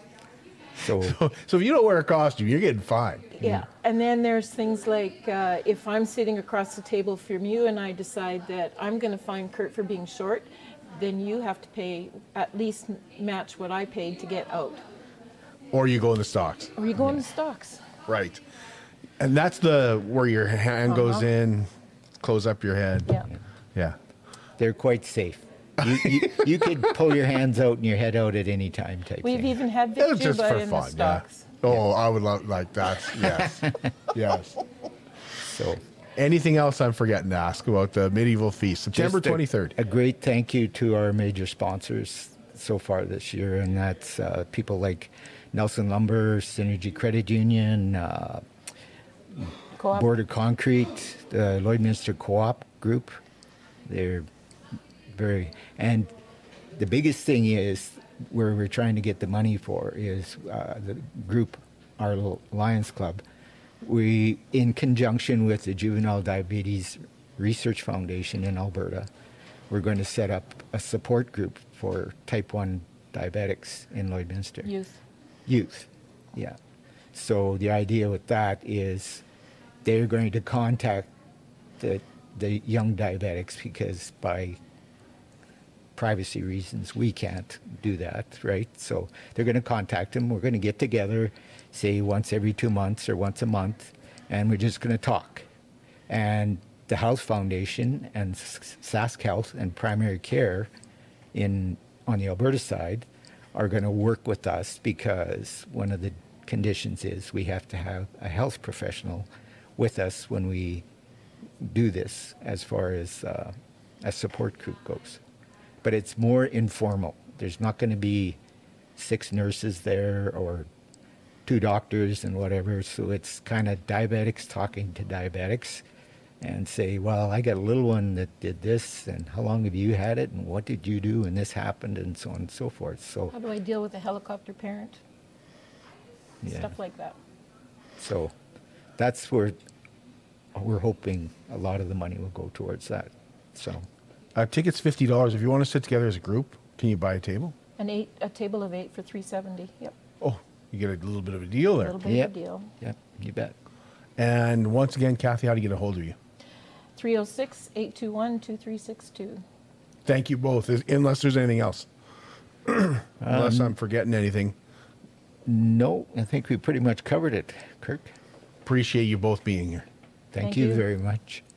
So, so if you don't wear a costume, you're getting fined. Yeah, and then there's things like uh, if I'm sitting across the table from you and I decide that I'm going to find Kurt for being short, then you have to pay at least match what I paid to get out. Or you go in the stocks. Or you go in the stocks. Right. And that's the where your hand goes Uh-huh. in, close up your head. Yeah. Yeah. They're quite safe. You, you, you could pull your hands out and your head out at any time type We've thing. even had It was Victor just for in the fun, yeah. stocks. Oh, I would love like that. Yes. yes. So, anything else I'm forgetting to ask about the medieval feast, September Just 23rd? A, great thank you to our major sponsors so far this year, and that's uh, people like Nelson Lumber, Synergy Credit Union, uh, Co-op. Border Concrete, the Lloydminster Co-op Group. They're very and the biggest thing is where we're trying to get the money for is uh, the group, our little Lions Club. We, in conjunction with the Juvenile Diabetes Research Foundation in Alberta, we're going to set up a support group for type 1 diabetics in Lloydminster. Youth. Youth, yeah. So the idea with that is they're going to contact the, the young diabetics because by privacy reasons we can't do that, right? So they're going to contact them. We're going to get together, say once every two months or once a month, and we're just going to talk. And the Health Foundation and Sask Health and Primary Care in on the Alberta side are going to work with us because one of the conditions is we have to have a health professional with us when we do this as far as uh, a support group goes. But it's more informal. There's not going to be six nurses there or two doctors and whatever. So it's kind of diabetics talking to diabetics and say, well, I got a little one that did this, and how long have you had it, and what did you do, and this happened, and so on and so forth. So, How do I deal with a helicopter parent? Yeah. Stuff like that. so that's where we're hoping a lot of the money will go towards that. So, Uh, tickets fifty dollars. If you want to sit together as a group, can you buy a table? An eight, a table of eight for three seventy, yep. Oh, you get a little bit of a deal there. A little bit of a deal. Yep, you bet. And once again, Kathy, how to get a hold of you? 306 821 2362. Thank you both. Is- Unless there's anything else, unless Um, I'm forgetting anything. No, I think we pretty much covered it, Kurt. Appreciate you both being here. Thank, Thank you, you. very much.